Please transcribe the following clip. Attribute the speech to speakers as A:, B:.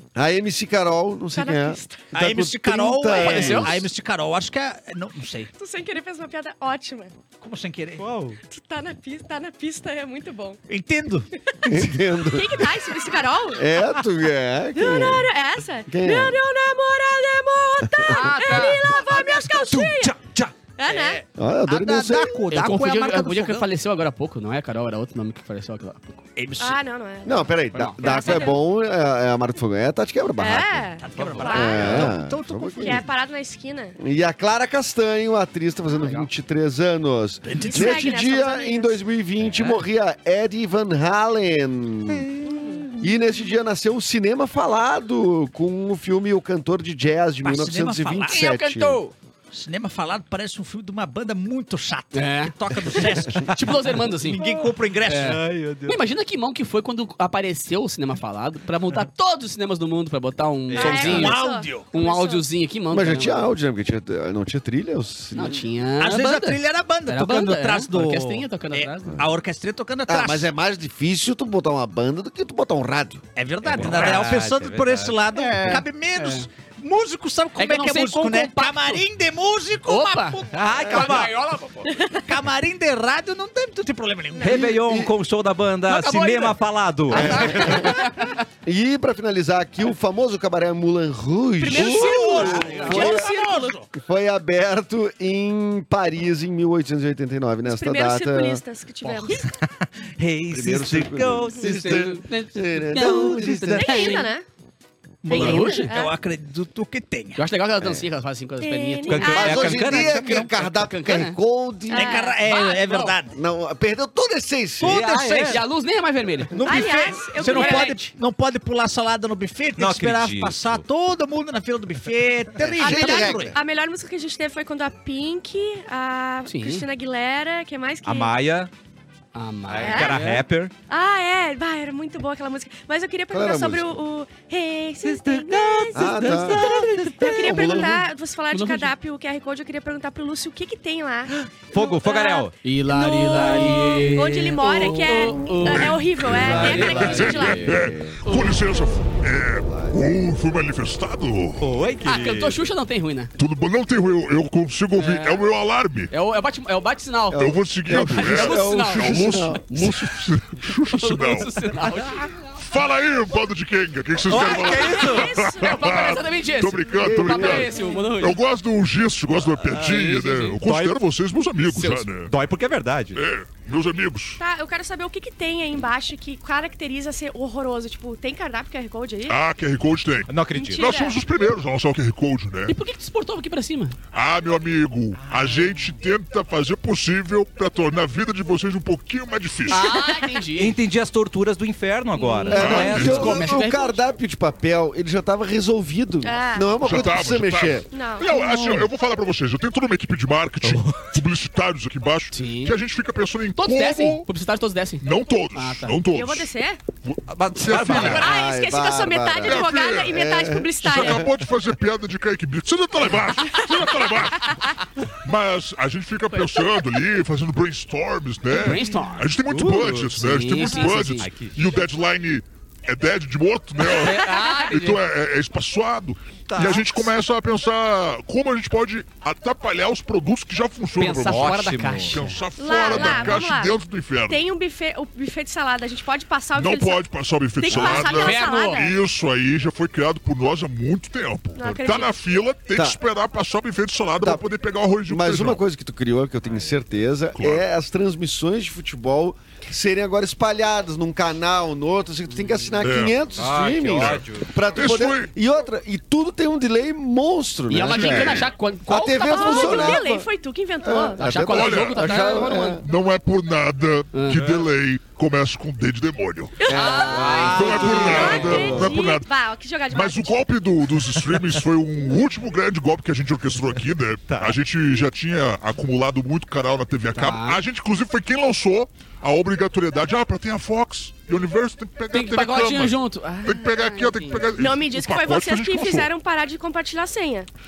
A: A MC Carol, não sei
B: Tá na
A: quem é.
B: pista.
A: tá
C: a
A: com
C: MC Carol
A: 30
C: é-
A: anos.
C: A MC Carol, acho que é. Não, não sei.
B: Tu sem querer fez uma piada ótima.
C: Como sem querer?
B: Tu tá na pista, tá na pista, é muito bom.
C: Entendo.
A: Entendo.
B: Quem que tá esse Miss Carol?
A: É, tu é.
B: Não, não,
A: cara.
B: não, é essa?
A: Quem é?
B: Meu, meu namorado é morta,
D: Ah, tá.
B: ele lavou minhas calcinhas. É, né?
A: Olha, adoro meu ser.
D: Eu
C: Daco
D: confundi,
C: é a
D: eu
C: marca do
D: confundi que
C: fogão.
D: faleceu agora há pouco, não é, Carol? Era outro nome que faleceu agora há pouco.
C: MC.
B: Ah, não, não é.
A: Não, peraí. Da- Daco é bom, é, é a Marta Fogão. É a Tati Quebra Barraco.
B: É,
A: É,
B: claro.
C: Então eu tô
A: vamos
B: Que é parado na esquina.
A: E a Clara Castanho, atriz, está fazendo 23 anos.
B: Segue,
A: Neste
B: né, Estados
A: dia,
B: Unidos.
A: em 2020, morria Eddie Van Halen. E neste dia nasceu o Cinema Falado, com o filme O Cantor de Jazz, de
C: Mas Ah, Cinema Falado. Quem é o
A: 1927.
C: Cinema falado parece um filme de uma banda muito chata.
D: É.
C: Que toca no Sesc.
D: Tipo Los Hermanos, assim.
C: Ninguém compra o ingresso.
D: Mas Imagina que mão que foi quando apareceu o cinema falado pra montar todos os cinemas do mundo, pra botar um
B: É,
C: Um
D: somzinho,
B: começou.
C: áudio.
D: um
B: Começou.
D: áudiozinho aqui, mano.
A: Mas já tinha áudio, né? Porque tinha- não tinha trilha. os-
D: Não, tinha.
C: Às vezes a
D: banda.
C: trilha era a banda,
D: Era a
C: tocando
D: banda,
C: atrás
D: é.
C: do...
D: A orquestrinha tocando
C: É,
D: atrás, né?
C: A orquestrinha tocando atrás.
A: Ah, mas é mais difícil tu botar uma banda do que tu botar um rádio.
C: É verdade,
E: É
C: na real,
E: verdade,
C: pensando
E: é
C: por
E: verdade.
C: esse lado, cabe menos. Músico sabe como
D: É que
C: é
D: eu não
C: que é
D: sei
C: músico,
D: quão
C: né?
D: compacto.
C: Camarim de músico,
D: Opa!
C: mas, pô,
E: Ai, calma.
C: camarim de rádio não tem, não tem problema nenhum.
E: Réveillon com o show da
D: Não
E: banda
D: acabou
E: Cinema
D: ainda.
E: Falado.
A: Tá E pra finalizar aqui, o famoso cabaré Moulin Rouge Uh!
B: Primeiro círculo.
A: Foi-
B: Primeiro círculo.
A: foi aberto em Paris em 1889,
B: Os
A: nesta
B: primeiros
A: data. é
B: circulistas que tivemos.
E: Hey,
A: Primeiro
E: sister,
A: circuito.
E: go,
A: é assim.
E: sister.
D: É,
B: Tem ainda, né?
D: Moulin
B: Tem ainda?
D: Rouge?
B: É.
C: Eu acredito que tenha.
D: Eu acho legal aquela dancinha que ela faz assim com as perninhas.
B: Tem,
E: Cancan-
B: ah,
A: Mas
E: É a
A: hoje em
E: cancana,
A: dia,
E: né?
A: que é cardápio
D: Cancana.
A: QR Code.
C: É, cara- é-
D: Ah,
C: é
D: não.
C: verdade.
A: Não, perdeu toda a essência.
C: Toda a
D: Ah, é.
C: essência.
D: E a luz nem é mais vermelha.
C: No
B: Aliás,
C: buffet,
B: eu
C: você não
B: queria-
C: pode, não pode pular salada no buffet, tem
E: Não
C: que esperar
E: acredito.
C: passar todo mundo na fila do buffet. Terrível.
B: A
A: Cheio de
C: terrível.
B: melhor,
A: regra.
B: a melhor música que a gente teve foi quando a Pink, a
D: Sim.
B: Cristina Aguilera, quem mais que...
E: A Maia. Aí
D: Ah, Amar.
E: que era rapper.
B: Ah, é. Bah, era muito boa aquela música. Mas eu queria
A: Qual era
B: perguntar
A: a
B: sobre
A: música?
B: o, o... Hey, sister.
A: Ah, tá.
B: Eu queria
A: Não, Mulan-
B: perguntar, vocês falaram de
D: Mulan-
B: cardápio, o QR Code, eu queria perguntar pro Lúcio o que que tem lá.
E: Fogo,
B: No-
E: fogaréu.
D: Hilari,
B: No-
D: lari.
B: Onde ele mora, que é,
D: Oh, oh, oh.
B: é horrível, é, é característica de lá.
F: Com licença, é, ou foi manifestado?
E: Oi,
D: Ah,
E: querido.
D: cantor Xuxa não tem ruim, né?
F: Tudo bom? Não tem ruim, eu, eu consigo ouvir. É, o meu alarme.
D: É o, é o bate- é o bate-sinal.
F: Eu vou seguindo.
D: é o sinal.
F: é o Lúcio- Lúcio Xuxa Sinal.
D: é sinal.
F: Fala aí, bando de Kenga. O que que vocês querem falar?
B: Isso.
D: É o papo é exatamente esse.
F: Tô brincando, tô
D: O papo é
F: brincando.
D: esse, o Mano Ruim.
F: Eu gosto do gesto, gosto da piadinha, né? Eu considero vocês meus amigos,
D: Seus-
F: já, né?
E: Dói porque é verdade.
F: É, meus amigos.
B: Tá, eu quero saber o que que tem aí embaixo que caracteriza ser horroroso. Tipo, tem cardápio QR Code aí?
F: Ah, QR Code tem.
E: Não acredito.
B: Mentira.
F: Nós somos os primeiros a lançar o QR Code, né?
D: E por que que tu se portou aqui pra cima?
F: Ah, meu amigo, a gente tenta fazer o possível pra tornar a vida de vocês um pouquinho mais difícil.
D: Ah, entendi.
E: Entendi as torturas do inferno agora.
A: É, não,
E: Não é
A: porque
E: essas
A: o-
E: coisas.
D: começa o
A: o,
D: QR Code.
A: cardápio de papel, ele já tava resolvido.
B: Ah.
A: Não é uma
F: Já
A: coisa
F: tava,
A: que você
F: já tava.
A: mexer.
B: Não.
F: Não, assim, ó, eu vou falar pra vocês. Eu tenho toda uma equipe de marketing, publicitários aqui embaixo,
D: Tá Sim.
F: que a gente fica pensando em
D: Todos
F: como...
D: descem. Publicitários todos descem.
F: Não todos,
D: Ah, tá.
F: não todos.
B: Eu vou descer?
E: Mas- Bárbara,
B: Ah, eu
A: Ai,
B: esqueci que eu sou
A: Bárbara. É.
B: metade advogada e metade
F: Você
B: publicitária.
F: acabou de fazer piada de Kaique Brito. Você já tá lá embaixo. Você já tá lá embaixo. Mas a gente fica pensando ali, fazendo brainstorms, né?
D: Brainstorm. Uh,
F: A gente tem muito budget, né? A gente tem
D: sim,
F: muito
D: sim,
F: budget.
D: sim,
E: sim.
F: E o deadline é dead de morto, né?
D: Ah,
F: Então é, é- é espaçoado.
A: Tá.
F: E a gente começa a pensar como a gente pode atrapalhar os produtos que já funcionam
D: Pensar
F: pra nós.
D: fora da
E: Ótimo.
D: caixa.
F: Pensar
B: Lá,
F: fora
B: lá,
F: da
B: vamos
F: caixa
B: lá.
F: e dentro do inferno.
B: Tem um buffet, o buffet de salada, a gente pode passar o
F: Não
B: buffet de
F: pode passar o buffet
B: Tem
F: de
B: que passar
F: salada.
B: pela
D: Inferno.
B: salada?
F: Isso aí já foi criado por nós há muito tempo.
B: acredito.
F: tá na fila, tem
A: Tá.
F: que esperar passar o buffet de salada
A: Tá.
F: pra poder pegar o arroz de
A: Mas
F: feijão.
A: uma coisa que tu criou, que eu tenho certeza,
F: Claro.
A: é as transmissões de futebol serem agora espalhadas num canal, no outro. Assim, tu tem que assinar
F: É.
A: 500
E: Ah, que
A: streamings
E: ódio.
A: pra tu
F: Isso
A: poder...
F: aí.
A: E outra, e tudo tem um delay monstro, né?
D: E é ela
A: cara?
D: brincando a já qual, qual
A: A TV
F: é
D: tá passando?
B: Olha,
A: funcionava.
B: o delay foi tu que
A: É.
B: inventou.
F: Ah,
D: A chacoalhada do
F: Olha,
D: jogo tá
A: a
D: tá
A: já-
D: rolando.
F: Não é por nada que delay começa com D de demônio. não é por nada, não é por nada.
B: Bah, ó, que jogada de
F: Mas o
B: marketing.
F: golpe do- dos streamings foi um último grande golpe que a gente orquestrou aqui, né?
D: Tá.
F: A gente já tinha acumulado muito canal na TV a cabo.
D: Tá.
F: A gente, inclusive, foi quem lançou a obrigatoriedade. Ah, pra ter a Fox e o Universo, tem que pegar
D: Tem que
F: a TV
D: pagar o
F: cama.
D: dinho junto. Ah,
F: Tem que pegar aqui, ó, tem que pegar...
B: Não me diz
F: O
B: que foi
F: pacote a
B: vocês
F: gente
B: que
F: lançou.
B: fizeram parar de compartilhar a senha.